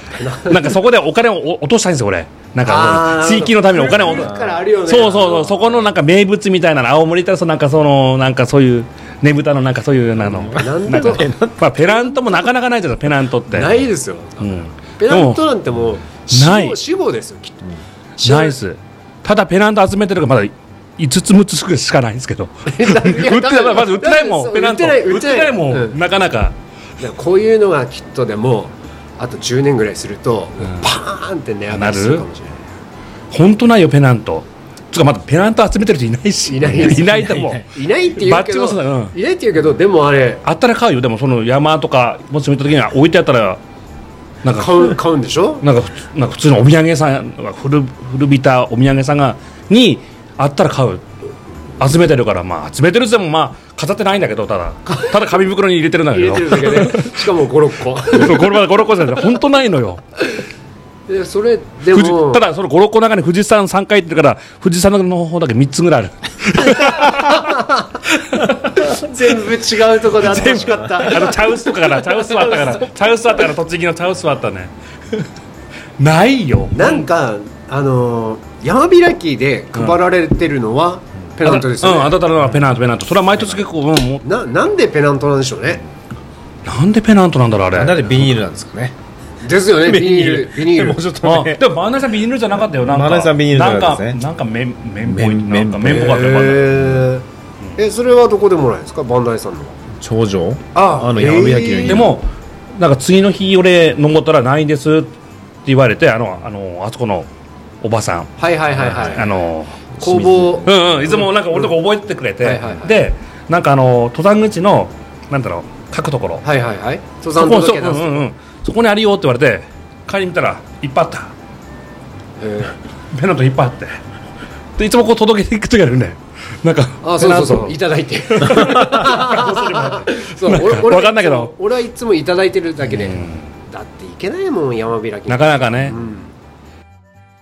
なんかそこでお金をお落としたいんですよ俺なんかあー地域のためにお金を古くからあるよねそうそうそうそこのなんか名物みたいなの青森たらなんかそのなんかそういうねぶたのなんかそういうなのペナントなんかまあ、ペナントもなかなかないじゃないですかペナントってないですようん、ペナントなんてもう死ない亡死亡ですよきっ とナイスただペナント集めてるのがまだ5つ6つしかないんですけど売ってないまず 売ってないもんペナント売ってない売売っっててないないもん、うんなかなかだからこういうのがきっとでもあと10年ぐらいすると、パーンって値上がりするかもしれない本当ないよペナントつうかまだペナント集めてる人いないしいないですと思ういないって言うけどバッチもそうだういないって言うけどでもあれあったら買うよでもその山とかもし見た時には置いてあったらなんか買 う買うんでしょなんかふつなんか普通のお土産屋さん古古びたお土産屋さんがにあったら買う集めてるからまあ集めてるって言ってもまあ飾ってないんだけどただただ紙袋に入れてるんだけ入れどてるだけでしかも56個 そうこれまで56個じゃない本当ないのよでそれで富士もただその56個の中に富士山3回行ってるから富士山の方だけ3つぐらいある全部違うとこであってほしかっあたの茶臼とかから茶臼はあったから茶臼はあったから栃木の茶臼はあったねないよなんかあのー山開きで配られてるのはペナントですうんよ当ね、たったのはペナントペナントそれは毎年結構、うん、もうななんでペナントなんでしょうねなんでペナントなんだろうあれなんでビニールなんですかねですよねビニールビニールもうちょっとあねでもマーナイさんビニールじゃなかったよなんかマーナイさんビニールじゃなかったですねなんかなんか綿綿棒綿なんか綿綿棒棒があったよマーナイへーえそれはどこでもらえるんですかバンダイさんの頂上あのへー山開きのえーでもなんか次の日俺登ったらないんですって言われてあのあのあそこのおばさんはいはいはいはい、あの工房うんうんいつもなんか俺のとこ覚えてくれて、はいはいはいでなんかあの登山口のなんだろう書くところはいはいはい登そ山こ届けそ,、うん出す、うんうん、そこにあるよって言われて帰り見たらいっぱいあったえーペナントいっぱいあってでいつもこう届けていく時あるねなんかあそうそうそうペいナたンだ いてそう俺俺わかんないけどいつも俺はいつもいただいてるだけでうんだっていけないもん山開きトなかなかねうん